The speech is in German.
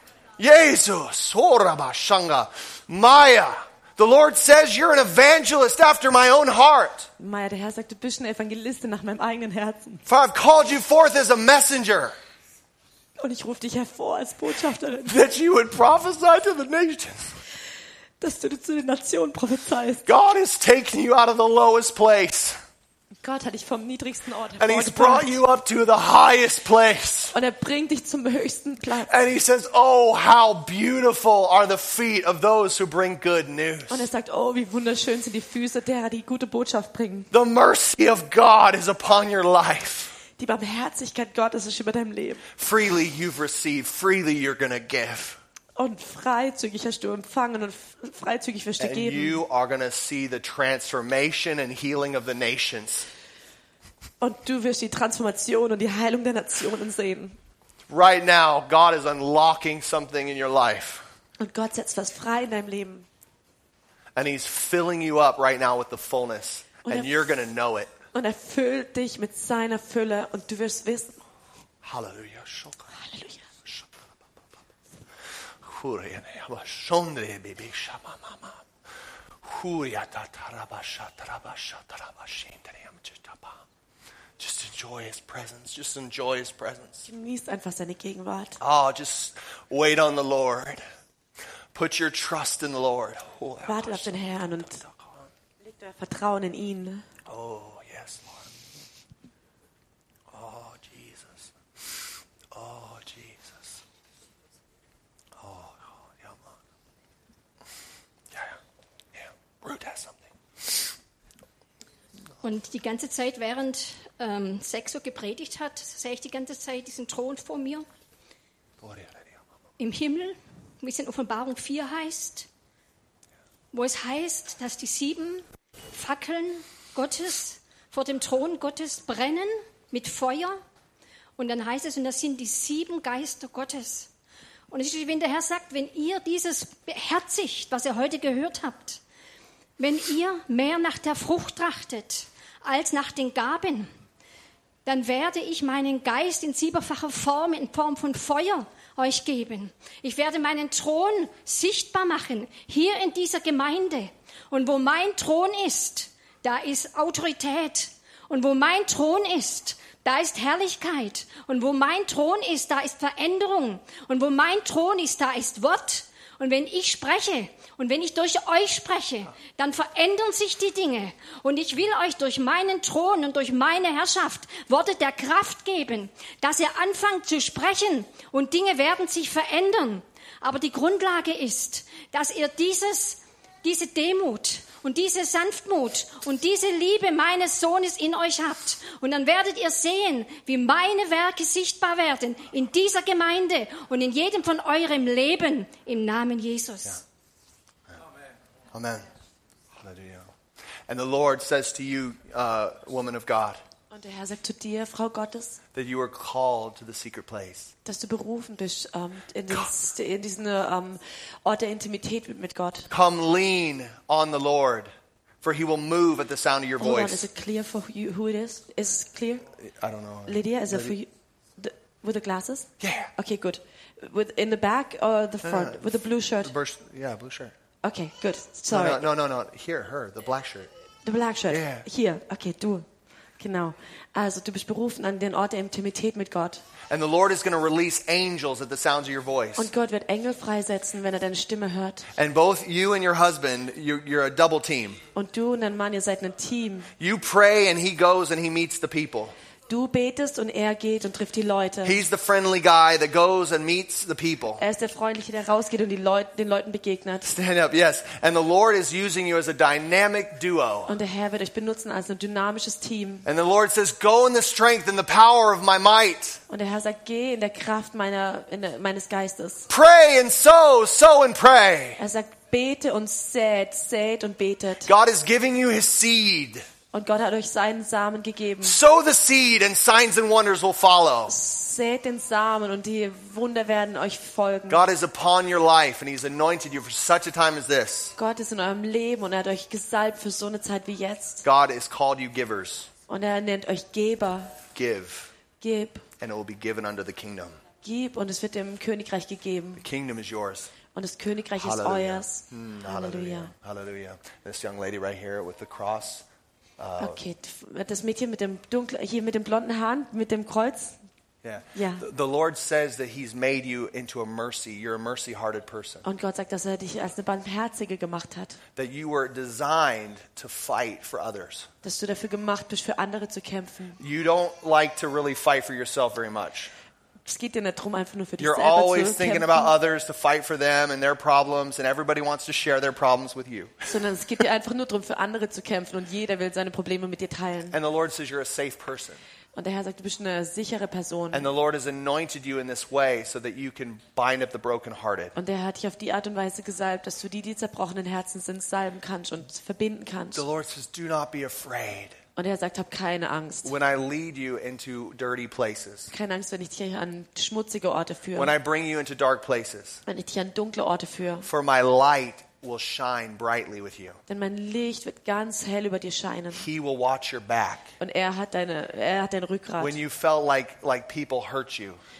Jesus! Orabashanga. Maya! The Lord says you're an evangelist after my own heart. Maya, der Herr sagt, du bist eine Evangelistin nach meinem eigenen Herzen. For I've called you forth as a messenger Und ich rufe dich hervor als Botschafterin, that you would prophesy to the nations. dass du zu den Nationen prophezeist. God is taking you out of the lowest place. Gott hat dich vom niedrigsten Ort and He's brought hervorgebracht. you up to the highest place. Und er bringt dich zum höchsten Platz. And He says, Oh, how beautiful are the feet of those who bring good news. Und er sagt, oh, wie wunderschön sind die Füße derer, die gute Botschaft bringen. The mercy of God is upon your life. Die Barmherzigkeit Gottes ist über deinem Leben. Freely you've received, freely you're going to give. Und freizügig hast du empfangen und f- freizügig wirst du And geben. you are going to see the transformation and healing of the nations. Und du wirst die Transformation und die Heilung der Nationen sehen. Right now, God is unlocking something in your life. Und Gott setzt was frei in deinem Leben. And He's filling you up right now with the fullness. Oder- And you're going to know it. Und erfüllt dich mit seiner Fülle. Und du wirst wissen, Hallelujah. Halleluja. Just enjoy his presence. Just enjoy his presence. Genießt einfach seine Gegenwart. Oh, just wait on the Lord. Put your trust in the Lord. Oh, Wartet auf den Herrn und legt euer Vertrauen in ihn. Oh, yes, Lord. Oh, Jesus. Oh, Jesus. Oh, oh yeah, Lord. Yeah, yeah. yeah. Ruth has something. Und die ganze Zeit, während ähm, Sexo gepredigt hat, sehe ich die ganze Zeit diesen Thron vor mir Gloria a Dios. im Himmel, wie es in Offenbarung 4 heißt, wo es heißt, dass die sieben Fackeln Gottes vor dem Thron Gottes brennen mit Feuer. Und dann heißt es, und das sind die sieben Geister Gottes. Und es ist, wie wenn der Herr sagt, wenn ihr dieses beherzigt, was ihr heute gehört habt, wenn ihr mehr nach der Frucht trachtet als nach den Gaben, dann werde ich meinen Geist in siebenfacher Form, in Form von Feuer euch geben. Ich werde meinen Thron sichtbar machen, hier in dieser Gemeinde. Und wo mein Thron ist, da ist Autorität. Und wo mein Thron ist, da ist Herrlichkeit. Und wo mein Thron ist, da ist Veränderung. Und wo mein Thron ist, da ist Wort. Und wenn ich spreche und wenn ich durch euch spreche, dann verändern sich die Dinge. Und ich will euch durch meinen Thron und durch meine Herrschaft Worte der Kraft geben, dass ihr anfangt zu sprechen und Dinge werden sich verändern. Aber die Grundlage ist, dass ihr dieses, diese Demut und diese Sanftmut und diese Liebe meines Sohnes in euch habt. Und dann werdet ihr sehen, wie meine Werke sichtbar werden in dieser Gemeinde und in jedem von eurem Leben im Namen Jesus. Amen. Hallelujah. And the Lord says to you, uh, woman of God, Und der Herr sagt zu dir, Frau Gottes, that you are called to the secret place. dass du berufen bist ähm, in, dieses, in diesen ähm, Ort der Intimität mit, mit Gott. Come lean on the Lord, for he will move at the sound of your Hold on, is voice. it clear for you who it is? Is it clear? I don't know. Lydia, is it for you? The, with the glasses? Yeah. Okay, good. With in the back or the front? with the blue shirt? Blue sh- yeah, blue shirt. Okay, good. No, Sorry. no, no, no, no. Here, her, the black shirt. The black shirt. Yeah. Hier. Okay, du. Genau. Also, du bist berufen an den Ort der Intimität mit Gott. And the Lord is going to release angels at the sounds of your voice. Und Gott wird Engel freisetzen, wenn er deine Stimme hört. And both you and your husband, you're, you're a double team. Und du und dein Mann, ihr seid ein Team. You pray, and he goes and he meets the people. Du betest und er geht und trifft die Leute. He's the friendly guy that goes and meets the people. Er ist der Freundliche, der rausgeht und die Leut den Leuten begegnet. Stand up, yes. And the Lord is using you as a dynamic duo. Und der Herr wird euch benutzen als ein dynamisches Team. And the Lord says, Go in the strength and the power of my might. Und der Herr sagt, geh in der Kraft meiner, in der, meines Geistes. Pray and sow, sow and pray. Er sagt, bete und sät, sät und betet. God is giving you his seed. Und Gott hat euch seinen Samen gegeben. Sow the seed and signs and wonders will follow. Sät den Samen und die Wunder werden euch folgen. God is upon your life and he's anointed you for such a time as this. Gott ist in eurem Leben und er hat euch gesalbt für so eine Zeit wie jetzt. God has called you givers. Und er nennt euch Geber. Give Gib, and it will be given under the kingdom. gib und es wird dem Königreich gegeben. The kingdom is yours. Und das Königreich Halleluja. ist euers. Mm, hallelujah. Hallelujah. This young lady right here with the cross. Okay, das Mädchen mit dem dunklen, hier mit dem blonden Haaren, mit dem Kreuz. Yeah. Yeah. The, the Lord says that He's made you into a mercy. You're a mercy hearted person. Und Gott sagt, dass er dich als eine Barmherzige gemacht hat, That you were designed to fight for others. dass du dafür gemacht bist, für andere zu kämpfen. You don't like to really fight for yourself very much. Es geht dir nicht darum, einfach nur für dich You're selber always zu thinking kämpfen, about others to fight for them and their problems, and everybody wants to share their problems with you. sondern es geht dir einfach nur darum, für andere zu kämpfen und jeder will seine Probleme mit dir teilen. And the Lord says you're a safe person. Und der Herr sagt, du bist eine sichere Person. And the Lord has anointed you in this way so that you can bind up the brokenhearted. Und er hat dich auf die Art und Weise gesalbt, dass du die, die zerbrochenen Herzen sind, salben kannst und verbinden kannst. The Lord says, Do not be afraid Und er sagt, hab keine Angst. when I lead you into dirty places, Keine Angst, wenn ich dich an schmutzige Orte when führe. I bring you into dark places, Wenn ich dich an dunkle Orte führe. for my light will shine brightly with you. Denn mein Licht wird ganz hell über dir scheinen. He will watch your back. Und er hat, deine, er hat dein Rückgrat. When you felt like, like people hurt you,